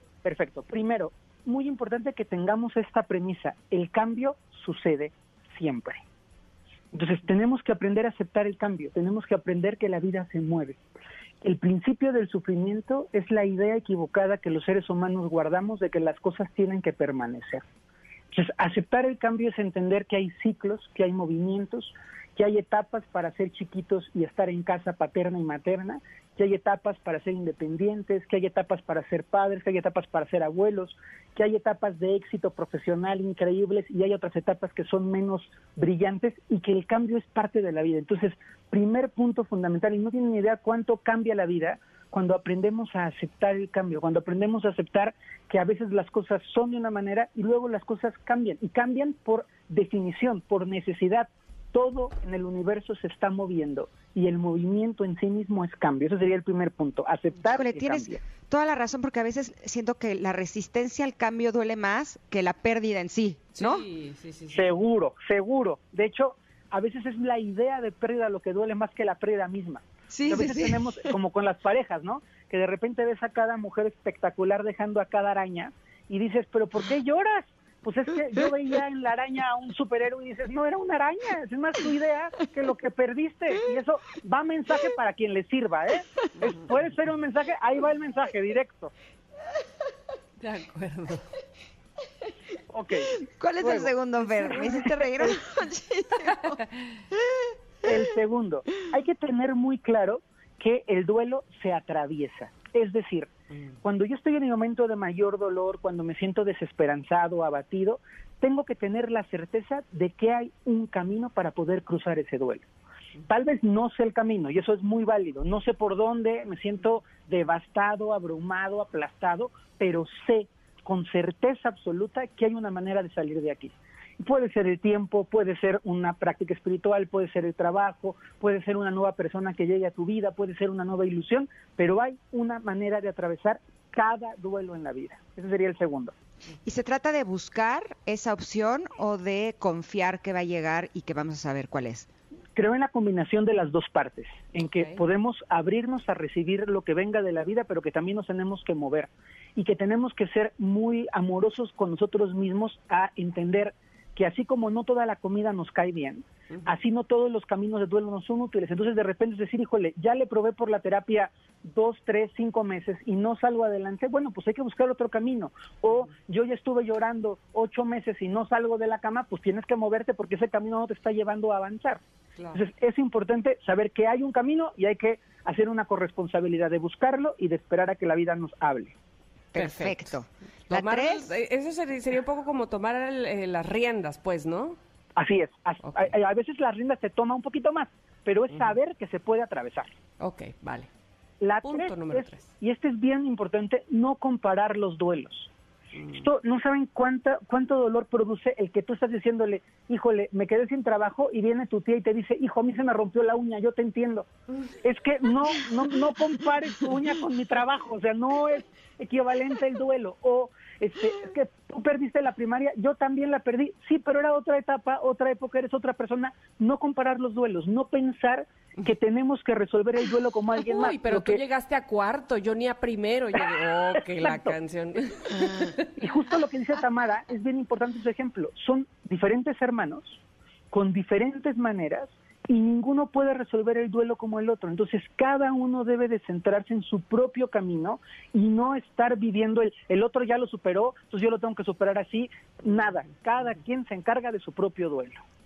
Perfecto. Primero, muy importante que tengamos esta premisa. El cambio sucede siempre. Entonces tenemos que aprender a aceptar el cambio, tenemos que aprender que la vida se mueve. El principio del sufrimiento es la idea equivocada que los seres humanos guardamos de que las cosas tienen que permanecer. Entonces, aceptar el cambio es entender que hay ciclos, que hay movimientos, que hay etapas para ser chiquitos y estar en casa paterna y materna, que hay etapas para ser independientes, que hay etapas para ser padres, que hay etapas para ser abuelos, que hay etapas de éxito profesional increíbles y hay otras etapas que son menos brillantes y que el cambio es parte de la vida. Entonces, primer punto fundamental, y no tienen ni idea cuánto cambia la vida cuando aprendemos a aceptar el cambio, cuando aprendemos a aceptar que a veces las cosas son de una manera y luego las cosas cambian, y cambian por definición, por necesidad. Todo en el universo se está moviendo y el movimiento en sí mismo es cambio. Ese sería el primer punto, aceptar Híjole, tienes toda la razón porque a veces siento que la resistencia al cambio duele más que la pérdida en sí, ¿no? Sí, sí, sí. sí. Seguro, seguro. De hecho, a veces es la idea de pérdida lo que duele más que la pérdida misma. Sí, a sí, veces sí. tenemos, como con las parejas, ¿no? Que de repente ves a cada mujer espectacular dejando a cada araña y dices, pero ¿por qué lloras? Pues es que yo veía en la araña a un superhéroe y dices, no, era una araña, es más tu idea que lo que perdiste. Y eso va mensaje para quien le sirva, ¿eh? Es- puede ser un mensaje, ahí va el mensaje directo. De acuerdo. Ok. ¿Cuál es el segundo, Fer? Me hiciste reír muchísimo. El segundo, hay que tener muy claro que el duelo se atraviesa. Es decir, cuando yo estoy en mi momento de mayor dolor, cuando me siento desesperanzado, abatido, tengo que tener la certeza de que hay un camino para poder cruzar ese duelo. Tal vez no sé el camino y eso es muy válido. No sé por dónde, me siento devastado, abrumado, aplastado, pero sé con certeza absoluta que hay una manera de salir de aquí. Puede ser el tiempo, puede ser una práctica espiritual, puede ser el trabajo, puede ser una nueva persona que llegue a tu vida, puede ser una nueva ilusión, pero hay una manera de atravesar cada duelo en la vida. Ese sería el segundo. ¿Y se trata de buscar esa opción o de confiar que va a llegar y que vamos a saber cuál es? Creo en la combinación de las dos partes, en que podemos abrirnos a recibir lo que venga de la vida, pero que también nos tenemos que mover y que tenemos que ser muy amorosos con nosotros mismos a entender que así como no toda la comida nos cae bien, así no todos los caminos de duelo nos son útiles. Entonces de repente es decir, híjole, ya le probé por la terapia dos, tres, cinco meses y no salgo adelante, bueno, pues hay que buscar otro camino. O yo ya estuve llorando ocho meses y no salgo de la cama, pues tienes que moverte porque ese camino no te está llevando a avanzar. Claro. Entonces es importante saber que hay un camino y hay que hacer una corresponsabilidad de buscarlo y de esperar a que la vida nos hable. Perfecto. La Tomar tres, eh, eso sería, sería un poco como tomar el- eh, las riendas, pues, ¿no? Así es. A, a veces la rienda se toma un poquito más, pero es saber que se puede atravesar. Ok, vale. La Punto tres número es- tres. y este es bien importante, no comparar los duelos. Mm. Esto no saben cuánta, cuánto dolor produce el que tú estás diciéndole, híjole, me quedé sin trabajo y viene tu tía y te dice, hijo, a mí se me rompió la uña, yo te entiendo. Es que no, no, no compares tu uña con mi trabajo, o sea, no es equivalente el duelo. O este, es que tú perdiste la primaria, yo también la perdí, sí, pero era otra etapa, otra época, eres otra persona. No comparar los duelos, no pensar que tenemos que resolver el duelo como alguien más. Uy, pero tú que- llegaste a cuarto, yo ni a primero. Yo, oh, que la canción. Y justo lo que dice Tamara es bien importante su ejemplo. Son diferentes hermanos con diferentes maneras y ninguno puede resolver el duelo como el otro. Entonces cada uno debe de centrarse en su propio camino y no estar viviendo el, el otro ya lo superó, entonces yo lo tengo que superar así. Nada, cada quien se encarga de su propio duelo.